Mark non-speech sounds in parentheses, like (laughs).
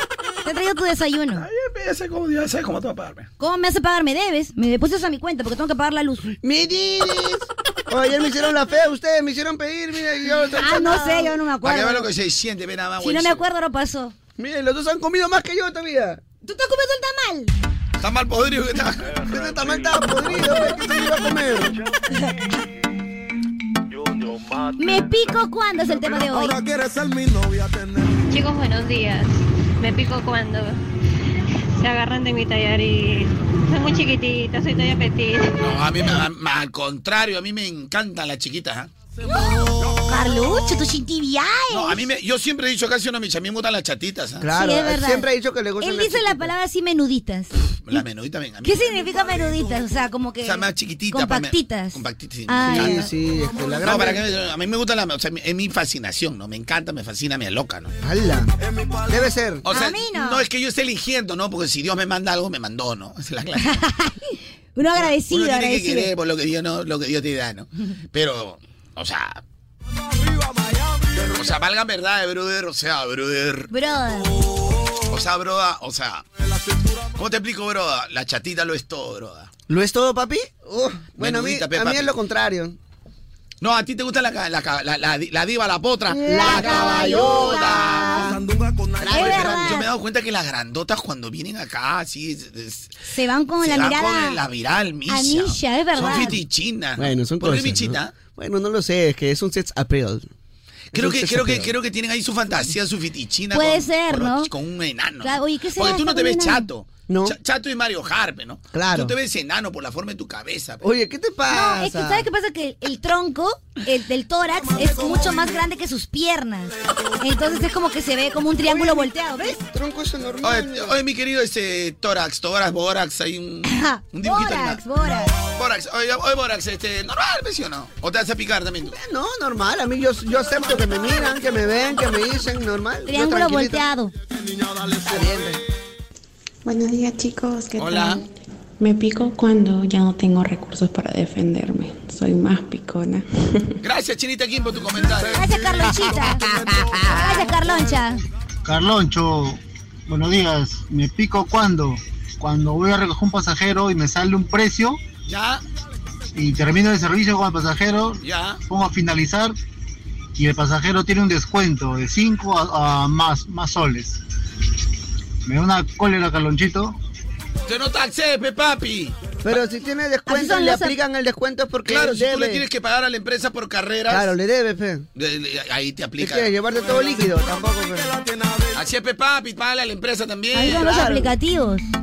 Te he traído tu desayuno. Ya sé cómo, ya sé cómo te va a pagarme. ¿Cómo me hace pagar? ¿Me debes? Me depositas a mi cuenta porque tengo que pagar la luz. ¡Me debes! Ayer me hicieron la fea, ustedes me hicieron pedir, mira, y yo... Ah, no sé, yo no me Para que vea acuerdo. lo que se siente, ve nada más. Si no me acuerdo, no pasó. Miren, los dos han comido más que yo todavía. ¿Tú te has comido el tamal? Está mal podrido que está. Este tamal estaba podrido, ¿eh? ¿qué se iba a comer? Me pico cuando es el tema de hoy. Chicos, buenos días. Me pico cuando se agarran de mi tallar y soy muy chiquitita, soy talla petit. (laughs) No, a mí, me- a- al contrario, a mí me encantan las chiquitas. ¿ah? ¡Oh! Carlucho, tú sin tibiae. No, a mí me, Eh, yo siempre he dicho casi una micha, a mí me gustan las chatitas. ¿ah? Claro, Sí, es verdad. siempre ha dicho que le gustan Él las dice la palabra así menuditas. La menudita, venga. a mí- ¿Qué significa menuditas? O sea, como que. O sea, más chiquitita. para mí- Compactitas. Compactitas, sí. Ah, me ya. encanta. Sí, es que la No, gran... para que me- a mí me gusta la, o sea, mi- es mi fascinación, ¿no? Me encanta, me fascina, me loca, ¿no? ¡Hala! Debe ser. O sea, A mí no. no. es que yo esté eligiendo, ¿no? Porque si Dios me manda algo, me mandó, ¿no? (laughs) Esa es la clase. Uno Uno agradecido, tiene que agradecido. querer por lo que Dios no, lo que Dios te da, ¿no? Pero, o sea. O sea, valga verdad, brother, o sea, brother. Broda. O sea, broda, o sea. ¿Cómo te explico, broda? La chatita lo es todo, broda. ¿Lo es todo, papi? Uf, bueno, a mí, Menudita, pe, a mí es papi. lo contrario. No, a ti te gusta la, ca- la, ca- la, la, la diva, la potra. La caballota. Yo me he dado cuenta que las grandotas cuando vienen acá, así. es- es- Se van con se la van mirada. con la viral, Misha. Anisha, es verdad. Son fetichinas. Bueno, son ¿Por qué cosas, ¿no? Michita? Bueno, no lo sé, es que es un sex appeal. Creo Es un que, sex creo, que, appeal. creo que tienen ahí su fantasía, su fetichina. Puede con- ser, con ¿no? los- Con un enano. Claro, oye, ¿qué será Porque tú no esta te ves combinada? chato. Cha- chato y Mario Harpe, ¿no? Claro. Tú te ves enano por la forma de tu cabeza. pe. Oye, ¿qué te pasa? No, es que ¿sabes qué pasa? Que el tronco el del tórax es mucho más grande que sus piernas. Entonces es como que se ve como un triángulo volteado, ¿ves? Tronco es enorme. Oye, oye, mi querido este Tórax, Tórax, Bórax, hay (laughs) un, un dibujito. Borax, animado. borax. Bórax, oye, oye, Bórax, este, normal, ¿ves sí o no? ¿O te hace picar también tú? No, normal, a mí yo, yo acepto que me miran, que me ven, que me dicen, normal. Yo Triángulo tranquilito. volteado. Buenos días chicos, ¿qué Hola. tal? Me pico cuando ya no tengo recursos para defenderme. Soy más picona. Gracias, Chinita Kim, por tu comentario. Gracias, Carlonchita. Gracias, Carloncha. Carloncho, buenos días. Me pico cuando, cuando voy a recoger un pasajero y me sale un precio Ya, y termino el servicio con el pasajero, ya. pongo a finalizar y el pasajero tiene un descuento de 5 a, a más, más soles. Me da una cólera, Carlonchito. Usted no taxé, pe papi. Pero si tiene descuento, son le los- aplican el descuento porque Claro, él si tú le debe. tienes que pagar a la empresa por carreras. Claro, le debe, fe. de- de- ahí te ¿Qué aplica. quieres? Llevarte todo líquido. Tampoco, fe. Así es, pe papi, págale a la empresa también. Ahí son los Claro. aplicativos.